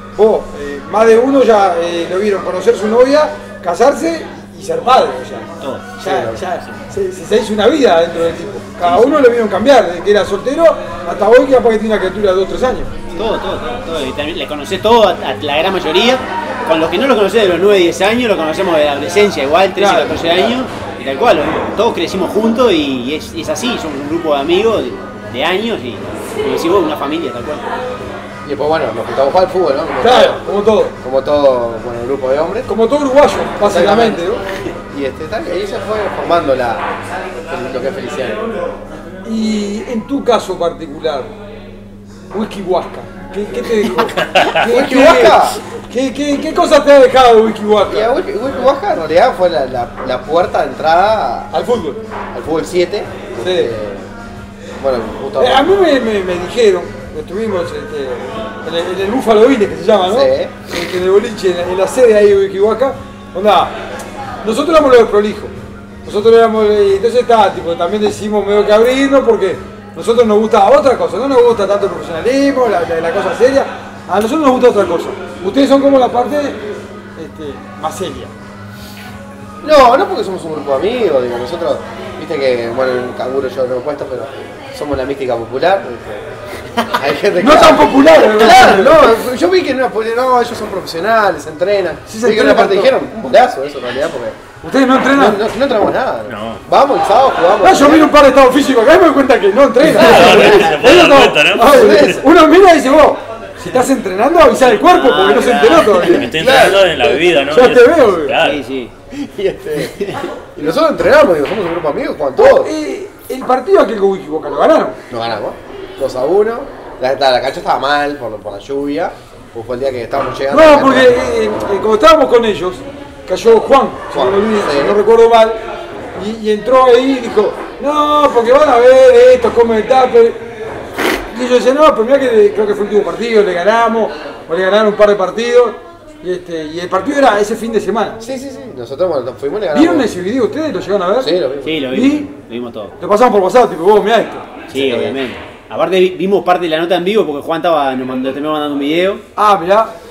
vos, eh, más de uno ya eh, lo vieron conocer su novia, casarse y ser padre. Sea, Todo. ya, ya se, hizo una vida dentro del equipo. Cada uno lo vieron cambiar, desde que era soltero hasta hoy que capaz que tiene una criatura de 2 o 3 años. Todo, todo, todo, todo. Y también le conocés todo a, a la gran mayoría. Con los que no lo conocés de los 9, 10 años, lo conocemos de la adolescencia, igual, 13, Claro. 14 años. Y tal cual, todos crecimos juntos y es, es así, somos un grupo de amigos de, de años y, como decís vos, una familia, tal cual. Después, bueno, nos juntamos a jugar al fútbol, ¿no? Como Claro, todo, como todo. como todo bueno, grupo de hombres. Como todo uruguayo, básicamente, ¿no? Y este, tal, y ahí se fue formando la, lo que es Feliciano. Y en tu caso particular, Whisky Huasca, ¿qué, qué te dijo? ¿Qué, ¿Whisky qué- Huasca? ¿Qué, qué, qué cosas te ha dejado Whisky Huasca? Wiki Baja en realidad fue la, la, la puerta de entrada Al fútbol. al fútbol 7. Sí. Este, bueno, justo Eh, a mí me, me- me dijeron, estuvimos este, en, el, en el Búfalo que se llama, ¿no? Sí. Este, en el boliche, en la, en la sede ahí de Whisky Huasca. Onda, nosotros éramos los de prolijo. Nosotros éramos, eh, entonces está, tipo, también decimos medio que abrirnos porque nosotros nos gusta otra cosa, no nos gusta tanto el profesionalismo, la, la- la cosa seria, a nosotros nos gusta otra cosa. Ustedes son como la parte este, más seria. No, no porque somos un grupo de amigos, digo, nosotros, viste que, bueno, en Canguro yo lo he puesto, pero somos la mística popular. Hay gente que. No tan popular, Claro, no, yo vi que no, no, ellos son profesionales, entrenan. Sí, se vi que una parte dijeron, un bolazo eso en realidad, porque Ustedes no no, entrenan. no, no entrenamos nada. No. Vamos el sábado, jugamos. Ah, yo miro un par de estados físicos acá y me doy cuenta que no entrenan. Claro, ¿no? Uno mira y dice, vos, si estás entrenando, avisa al cuerpo porque no se enteró Me todavía. estoy entrando en la bebida, ¿no? Ya te veo, güey. Claro. Sí, sí. Y, este, y nosotros entrenamos, digo, somos un grupo de amigos, juegan todos. Eh, el partido aquel con Wiki Boca lo ganaron. Nos ganamos, 2 a 1. La, la, la cancha estaba mal por, por la lluvia, pues fue el día que estábamos llegando. No, porque eh, eh, como estábamos con ellos, cayó Juan, si no, sí. si recuerdo mal, y, y entró ahí y dijo, no, porque van a ver esto, cómo está, pero... Y yo decía, no, pero mira que creo que fue el último partido, le ganamos, o le ganaron un par de partidos, y, este, y el partido era ese fin de semana. Sí, sí, sí. Nosotros bueno, fuimos y le ganamos. ¿Vieron ese video ustedes? ¿Lo llegaron a ver? Sí, lo vimos. Sí, lo ¿Y? vimos. Lo vimos todo. Lo pasamos por WhatsApp, tipo, vos, mirá esto. Sí, obviamente. Aparte vi- vimos parte de la nota en vivo porque Juan estaba, nos mandó, terminó mandando un video. Ah, mirá.